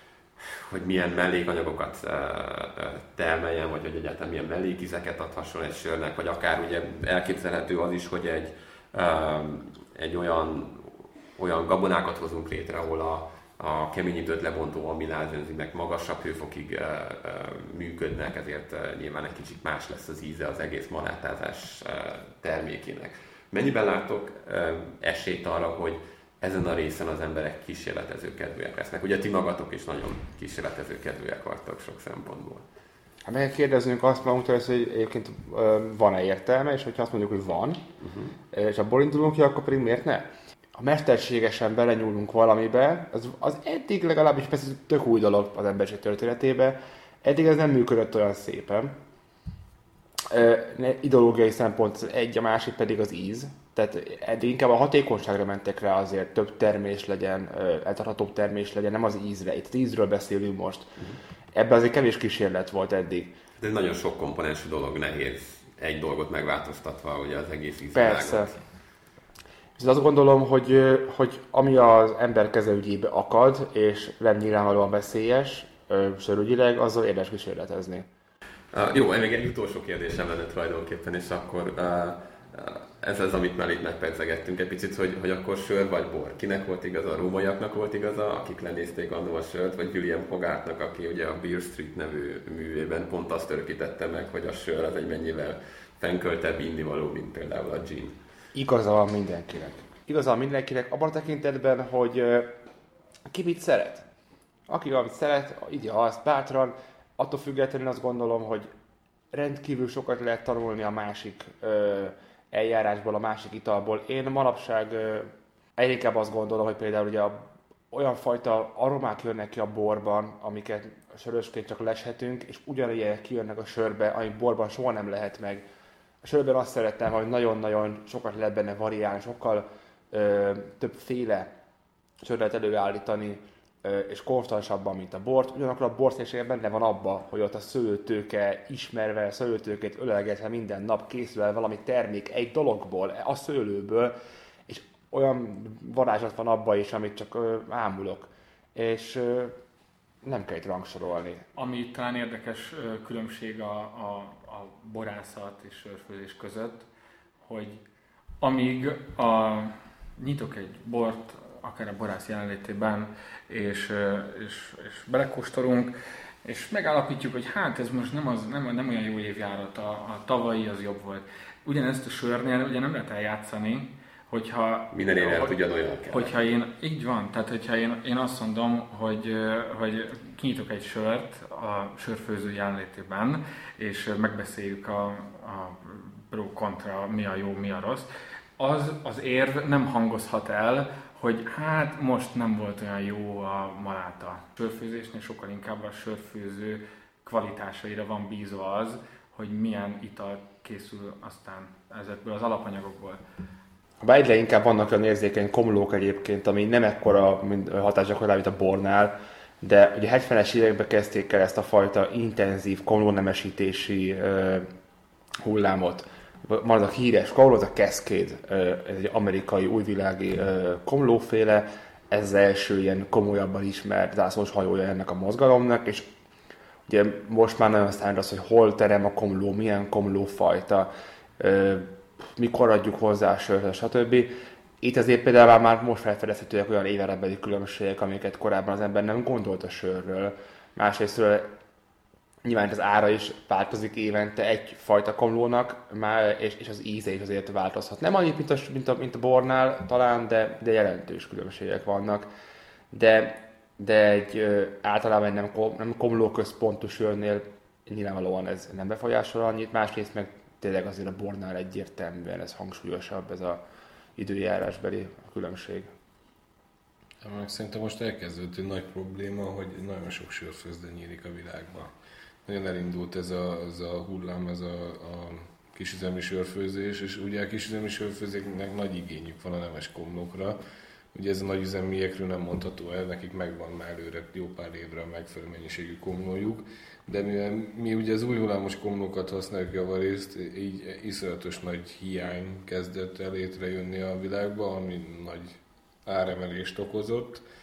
hogy milyen mellékanyagokat eh, termeljen, vagy hogy egyáltalán milyen mellékizeket adhasson egy sörnek, vagy akár ugye elképzelhető az is, hogy egy, egy olyan, olyan gabonákat hozunk létre, ahol a, a keményítőt lebontó amilázenzimek magasabb hőfokig működnek, ezért nyilván egy kicsit más lesz az íze az egész malátázás termékének. Mennyiben látok esélyt arra, hogy ezen a részen az emberek kísérletezőkedvűek lesznek? Ugye ti magatok is nagyon kísérletezőkedvűek vagytok sok szempontból. Hát meg kérdeznünk azt magunktól, hogy egyébként van-e értelme, és hogyha azt mondjuk, hogy van, uh-huh. és abból indulunk ki, akkor pedig miért ne? Ha mesterségesen belenyúlunk valamibe, az, az eddig legalábbis persze tök új dolog az emberiség történetébe, eddig ez nem működött olyan szépen. Ideológiai szempont egy, a másik pedig az íz. Tehát eddig inkább a hatékonyságra mentek rá azért, több termés legyen, eltarthatóbb termés legyen, nem az ízre. Itt az ízről beszélünk most. Ebben azért kevés kísérlet volt eddig. De nagyon sok komponensű dolog, nehéz egy dolgot megváltoztatva ugye az egész ízvilágot. Persze. Viszont azt gondolom, hogy, hogy ami az ember kezelügyébe akad, és nem nyilvánvalóan veszélyes, sörügyileg, azzal érdemes kísérletezni. Uh, jó, még egy utolsó kérdésem lenne tulajdonképpen, és akkor uh, ez az, amit már itt megpercegettünk egy picit, hogy, hogy akkor sör vagy bor. Kinek volt igaza? A rómaiaknak volt igaza, akik lenézték annó a sört, vagy William Hogarthnak, aki ugye a Beer Street nevű művében pont azt örökítette meg, hogy a sör az egy mennyivel fenköltebb innivaló, mint például a gin. Igaza van mindenkinek. Igaza van mindenkinek abban a tekintetben, hogy ki mit szeret. Aki amit szeret, így azt bátran, attól függetlenül azt gondolom, hogy rendkívül sokat lehet tanulni a másik ö, eljárásból, a másik italból. Én manapság egyre inkább azt gondolom, hogy például ugye a, olyan fajta aromák jönnek ki a borban, amiket sörösként csak leshetünk, és ugyanilyen kijönnek a sörbe, ami borban soha nem lehet meg. A sörben azt szerettem, hogy nagyon-nagyon sokat lehet benne variálni, sokkal ö, többféle sör lehet előállítani, és konstansabban, mint a bort. Ugyanakkor a borszélsége benne van abba, hogy ott a szőlőtőke ismerve, a szőlőtőkét ölelgetve minden nap készül el valami termék egy dologból, a szőlőből, és olyan varázslat van abba is, amit csak ámulok. És nem kell itt rangsorolni. Ami talán érdekes különbség a, a, a borászat és sörfőzés között, hogy amíg a, nyitok egy bort, akár a borász jelenlétében, és, és, és belekóstolunk, és megállapítjuk, hogy hát ez most nem, az, nem, nem olyan jó évjárat, a, a tavalyi az jobb volt. Ugyanezt a sörnél ugye nem lehet eljátszani, hogyha... Minden évet ugyanolyan kell. Hogyha én, így van, tehát hogyha én, én azt mondom, hogy, hogy kinyitok egy sört a sörfőző jelenlétében, és megbeszéljük a, a pro kontra, mi a jó, mi a rossz, az az érv nem hangozhat el, hogy hát most nem volt olyan jó a maláta. A sörfőzésnél sokkal inkább a sörfőző kvalitásaira van bízva az, hogy milyen ital készül aztán ezekből az alapanyagokból. Bár egyre inkább vannak olyan érzékeny komlók egyébként, ami nem ekkora mint hatásgyakorlás, mint a bornál, de ugye 70-es években kezdték el ezt a fajta intenzív komlónemesítési uh, hullámot. Az a híres komló, az a Cascade, uh, ez egy amerikai újvilági uh, komlóféle, ez az első ilyen komolyabban ismert zászlós hajója ennek a mozgalomnak, és ugye most már nagyon sztárd az, hogy hol terem a komló, milyen komlófajta, mikor adjuk hozzá a sört, stb. Itt azért például már most felfedezhetőek olyan éverebeli különbségek, amiket korábban az ember nem gondolt a sörről. Másrészt nyilván az ára is változik évente egyfajta komlónak, már, és, és az íze is azért változhat. Nem annyit, mint a, mint a, mint a bornál talán, de, de jelentős különbségek vannak. De, de egy ö, általában nem, nem komló központú sörnél nyilvánvalóan ez nem befolyásol annyit, másrészt meg tényleg azért a bornál egyértelműen ez hangsúlyosabb, ez a időjárásbeli különbség. Szerintem most elkezdődött egy nagy probléma, hogy nagyon sok sörfőzde nyílik a világban. Nagyon elindult ez a, ez a hullám, ez a, a kisüzemi sörfőzés, és ugye a kisüzemi sörfőzéknek nagy igényük van a nemes komlókra. Ugye ez a nagy üzemiekről nem mondható el, nekik megvan már előre jó pár évre a megfelelő mennyiségű komlójuk, de mivel mi ugye az új hullámos komlókat használjuk javarészt, így iszonyatos nagy hiány kezdett el létrejönni a világba, ami nagy áremelést okozott.